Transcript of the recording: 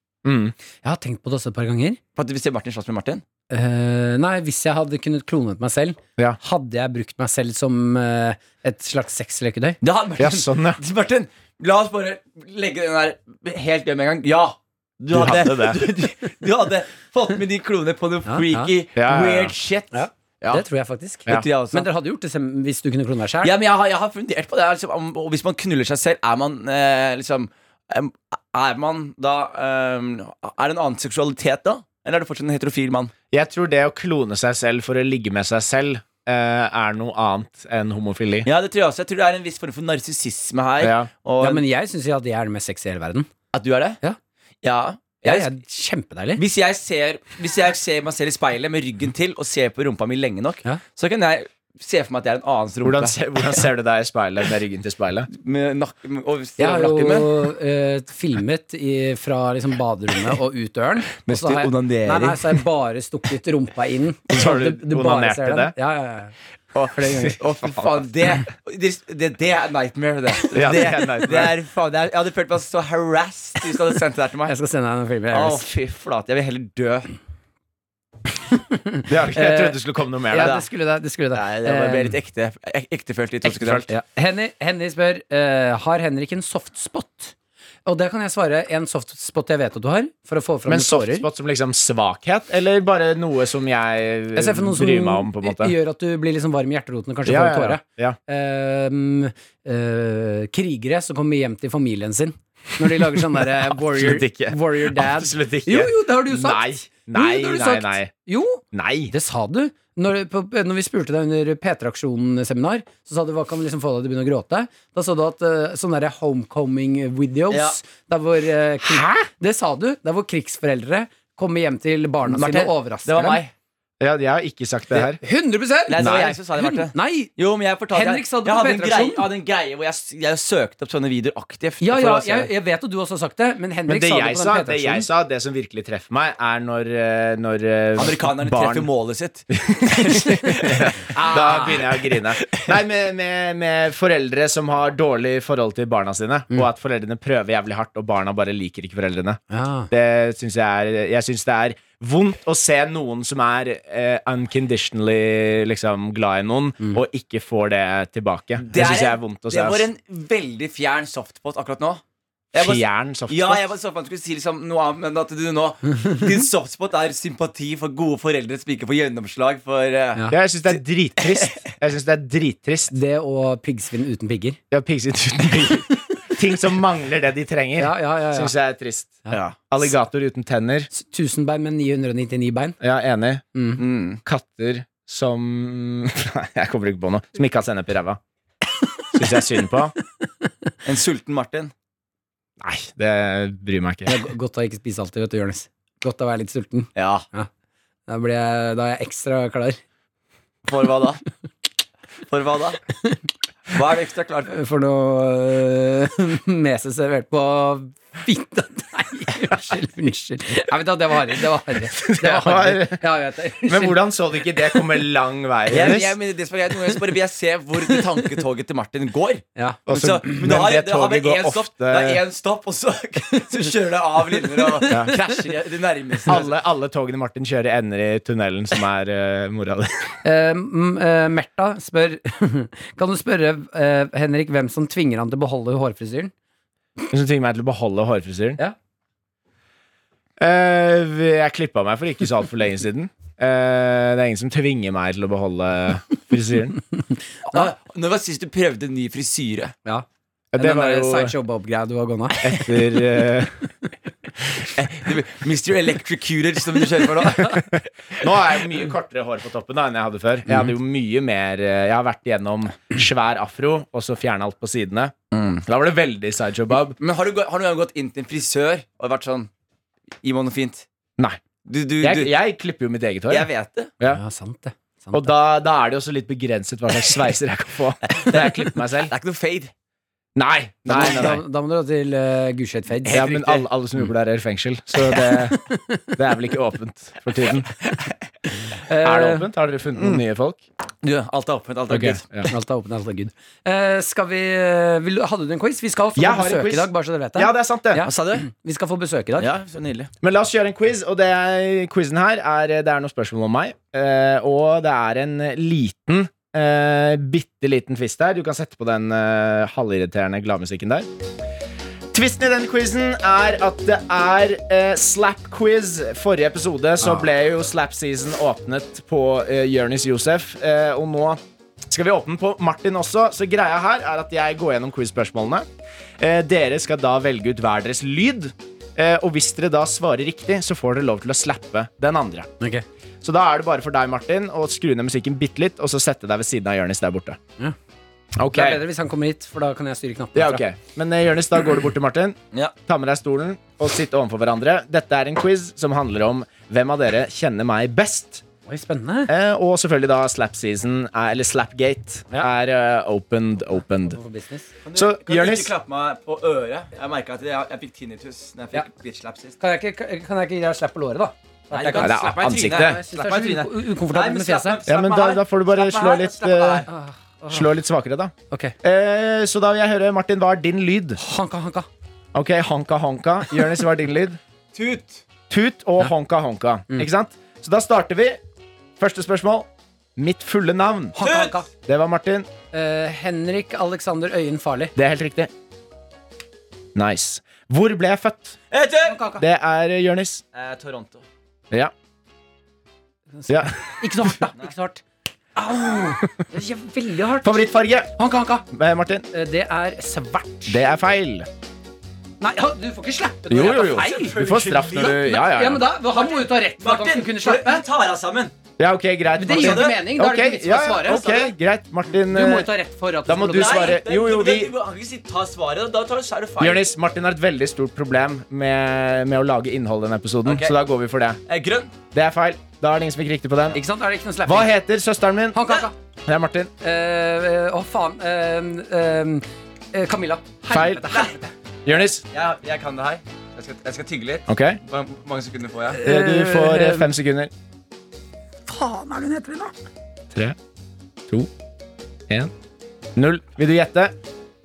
Mm. Jeg har tenkt på det også et par ganger. For at vi ser Martin slåss med Martin. Eh, nei, hvis jeg hadde kunnet klonet meg selv, Ja. hadde jeg brukt meg selv som eh, et slags sexleketøy? Det har Martin. ja, sånn, ja. Martin, La oss bare legge den der helt gøy med en gang. Ja! Du hadde, hadde det. Du, du, du hadde fått med de klonene på noe Ja, freaky, Ja, ja, ja. weird shit. Ja. Ja. Det tror jeg faktisk. Det tror jeg også. Men dere hadde gjort det sem- hvis du kunne klona deg sjæl? Ja, men jeg har, jeg har fundert på det. her, Liksom, om, og hvis man knuller seg selv, er man eh, liksom em, Er man da em, Er det en annen seksualitet da? Eller er det fortsatt en heterofil mann? Jeg tror det å klone seg selv for å ligge med seg selv eh, er noe annet enn homofili. Ja, det tror jeg også. Jeg tror det er en viss form for narsissisme her. Ja. Og Ja, men jeg syns at jeg er den mest sexy i hele verden. at du er det? Ja. ja. Jeg, Jeg, er kjempedeilig. hvis, jeg ser, hvis jeg ser meg selv i speilet med ryggen til og ser på rumpa mi lenge nok, Ja. så kan jeg se for meg at det er en annens rumpe. Hvordan, ser, hvordan ser du deg i speilet med ryggen til speilet? Med nak med- og Jeg har jo nakken min. eh, filmet i, fra liksom baderommet og ut døren. og Mens så har du jeg- onanerer. Nei, nei, så har jeg bare stukket rumpa inn. Så har du bare onanert ser til den. det? Ja, ja, ja. Å, fy faen. Det, det, det, det er nightmare, det. Ja, det er nightmare. det er faen, det er, jeg hadde følt meg så harassed hvis du hadde sendt det der til meg. Jeg skal sende deg noen filmer. Å, Elvis. fy flate. Jeg vil heller dø. Ja, ok, jeg trodde det skulle komme noe mer. ja, der. det skulle det. det, skulle det. Nei, det Eh, ble litt ekte, ek ektefølt i to sekunder. Ja. Henny, Henny spør eh, Har Henrik en softspot. Og det kan jeg svare. En softspot jeg vet at du har. For å få fram Men litt tårer. softspot som liksom svakhet, eller bare noe som jeg, Jeg ser for noe som bryr meg om, på en måte? gjør at du blir liksom varm i hjerteroten og kanskje Ja, får en ja, tåre. ja, ja. Ehm, eh, krigere som kommer hjem til familien sin. Når de lager sånn derre warrior, Absolutt ikke. warrior dad. Absolutt ikke. Jo, jo, det har du jo sagt! Nei, Jo, nei, det har du nei, sagt. nei. Jo, nei. det sa du. Når, på, når vi spurte deg under P3-aksjonen-seminar, så sa du hva kan liksom få deg til å begynne å gråte. Da sa du at eh, sånne der homecoming-videos Ja. der hvor, eh, krig- Det sa du. Der hvor krigsforeldre kommer hjem til barna sine Martin, og overrasker Det var meg. Ja, jeg har ikke sagt det her. dem. 100 Nei, det var jeg som sa det, Marte. Hun- Nei! Jo, men jeg fortalte Henrik sa det jeg, på jeg hadde en greie, P3-aksjonen. jeg hadde en greie hvor jeg, s- jeg søkte opp sånne videoer aktivt. Ja, for ja, å se jeg, det. jeg vet at du også har sagt det, men Henrik Men det sa jeg, det på sa, den det jeg P3-aksjonen. sa, det som virkelig treffer meg, er når, eh, når eh, Amerikanerne barn treffer målet sitt. Da begynner jeg å grine. Nei, med, med, med foreldre som har dårlig forhold til barna sine, og at foreldrene prøver jævlig hardt, og barna bare liker ikke foreldrene. Ja. Det synes jeg er Jeg syns det er vondt å se noen som er eh, unconditionally liksom, glad i noen, og ikke får det tilbake. Det, synes er syns jeg en- er vondt å se. Mm. Det var ass. en veldig fjern softpot akkurat nå. Jeg bare- Fjern softspot. Ja, jeg var så for at du skulle si liksom noe annet, men at du nå Din softspot er sympati for gode foreldre som ikke får gjennomslag for eh, Ja. Ja, jeg syns det er drittrist. Jeg synes det er drittrist. Det og piggsvinn uten pigger. Det er piggsvin uten pigger. Ting som mangler det de trenger, Ja, ja, ja, ja. syns jeg er trist. ja. Alligator uten tenner. S- 1000 bein med 999 bein. Ja, enig. Mm. Katter som Nei, jeg kommer ikke på noe. Som ikke har sennep i ræva. Syns jeg synd på. En sulten Martin. Nei, det bryr meg Det ikke. er go- godt å ikke spise alltid, vet du, Jonis. Godt å være litt sulten. Ja. Da, blir jeg, da er jeg ekstra klar For hva da? For hva da? Hva er du ekstra klar for? for noe øh, mese servert på fitta Nei, unnskyld. unnskyld. Nei, vet du, hva, det var harry. Det var harry. Det var harry. Ja, jeg vet det. Men hvordan så du ikke det komme lang vei? Jeg, jeg, Jonas? mener, det som er greit, Noen ganger så bare vil jeg se hvor det tanketoget til Martin går. Ja. Og så- men det har, det har bare én stopp, ofte- det er én stopp, og så, så kjører det av linjer og krasjer i det nærmeste. alle, alle togene Martin kjører, ender i tunnelen, som er uh, mora di. Eh, m- eh, Märtha spør Kan du spørre eh, Henrik hvem som tvinger han til å beholde hårfrisyren? Hun som tvinger meg til å beholde hårfrisyren. Ja. Eh, jeg klippa meg for ikke så altfor lenge siden. Eh, det er ingen som tvinger meg til å beholde frisyren. Ah, Når var sist du prøvde en ny frisyre? Ja. Ja, Det Den var der jo Sideshow Bob-greia du har gående av. etter eh, Mr. Electrocuted, som du kjører for nå. Nå er jeg mye kortere hår på toppen da enn jeg hadde før. Jeg hadde jo mye mer eh, Jeg har vært gjennom svær afro, og så fjerna alt på sidene. Da var det veldig sideshow bob. Men har du, gå- har du noen gang gått inn til en frisør og vært sånn Gi meg noe fint? Nei. Du, du, du, Jeg, jeg, jeg klipper jo mitt eget hår. vet det. Ja, sant det. Sant Og da, da er det jo også litt begrenset hva slags sveiser jeg kan få. Da jeg klipper meg selv. Det er ikke noe fade. Nei! nei, det. nei, Da, nei. da må du dra til uh, Gulset Fades. Ja, men alle, alle som jobber der, er i fengsel, så det, det er vel ikke åpent for tiden. Er det åpent? Har dere funnet noen nye folk? Du, alt er åpent. Alt mm. er Ok, okay. ja. Alt er åpent, alt er good. Eh, skal vi, eh, vil, du- hadde du en quiz? Vi skal få Jeg har en besøk quiz. i dag, bare så dere vet det. ja, det er sant, det. Ja. Hva sa du? Vi skal få besøk i dag. Ja, så nydelig. Men la oss kjøre en quiz, og det er, quizen her er Det er noen spørsmål om meg, eh, og det er en liten Eh, bitte liten twist der. Du kan sette på den eh, halvirriterende gladmusikken der. Twisten i den quizen er at det er eh, slap-quiz. Forrige episode så ble jo slap-season åpnet på eh, Jonis Josef, eh, og nå skal vi åpne på Martin også. Så greia her er at jeg går gjennom quiz-spørsmålene. Eh, dere skal da velge ut hver deres lyd, eh, og hvis dere da svarer riktig, så får dere lov til å slappe den andre. Ok. Så da er det bare for deg, Martin, å skru ned musikken bitte litt, og så sette deg ved siden av Jonis der borte. Ja. Ok. Det er bedre hvis han kommer hit, for da kan jeg styre knappen. Ja, ok. Men eh, Jonis, da går du bort til Martin. Ja. Ta med deg stolen og sitt overfor hverandre. Dette er en quiz som handler om hvem av dere kjenner meg best. Oi, spennende. Eh, og selvfølgelig da slap season, eh, eller slapgate, Ja. er eh, opened, opened. For business. Så Kan du Jonis ikke klappe meg på øret? Jeg merket at jeg, jeg fikk tinnitus når jeg fikk bitch slap sist. Kan jeg ikke, kan jeg ikke gi deg slapp på låret, da? Nei, jeg du kan Nei, det er ikke slappe meg i ansiktet. trynet. Jeg synes det Slapp meg i er så trynet. u- u- ukomfortabelt med fjeset. Ah, Ja, men slapp da- her. da får du bare Slapp her, slå litt, eh, slapp her. slå litt svakere, da. Ok. Eh, så da vil jeg høre, Martin, hva er din lyd? Hanka, hanka. Ok, Honka Honka. Jonis, hva er din lyd? Tut! Tut og Honka Honka. Mm. Ikke sant? Så da starter vi. Første spørsmål. Mitt fulle navn. Hanka, hanka. Det var Martin. Eh, Henrik Alexander Øyen Farli. Det er helt riktig. Nice. Hvor ble jeg født? Etter! Hanka, hanka. Det er eh, Jonis. Eh, Toronto. Ja. ja. Ikke så hardt, da. Ikke så hardt. Au! Det er veldig hardt. Favorittfarge? Hanka, hanka. Eh, Martin. Eh, Det er svart. Det er feil. Nei, ja, du får ikke slappe. Jo, jo, Det jo. er feil. Du får straff når du Ja, ja. Ja, men ja. da, Han må jo ta rett for at han Martin, skulle kunne slappe. vi tar deg sammen. ja ok, greit. Men det gir jo Martin. ikke mening. Da er det ikke Ok, vits i å ja, svare. ok, greit. Martin Du må jo eh, ta rett for at Da må skal du lov til å- svare. det- Jo, jo, det- vi- Du kan ikke si ta svaret. Da tar du, så er det feil. Jonis, Martin har et veldig stort problem med, med å lage innhold i denne episoden, Ok. så da går vi for det. Eh, grønn. Det er feil. Da er det ingen som fikk riktig på den. Ikke sant? Da er det ikke noe slapping. Hva heter søsteren min? Hanka, hanka. Det er Martin. Eh, eh, Å, faen. Eh, eh, Camilla. Feil. Helvete, helvete. Jonis. Jeg, jeg kan det her. Jeg skal, jeg skal tygge litt. Ok. Eh, Hvor hvor mange sekunder får jeg? Du får eh, fem sekunder. Faen, er det hun heter, da? Tre, to, én, null. Vil du gjette?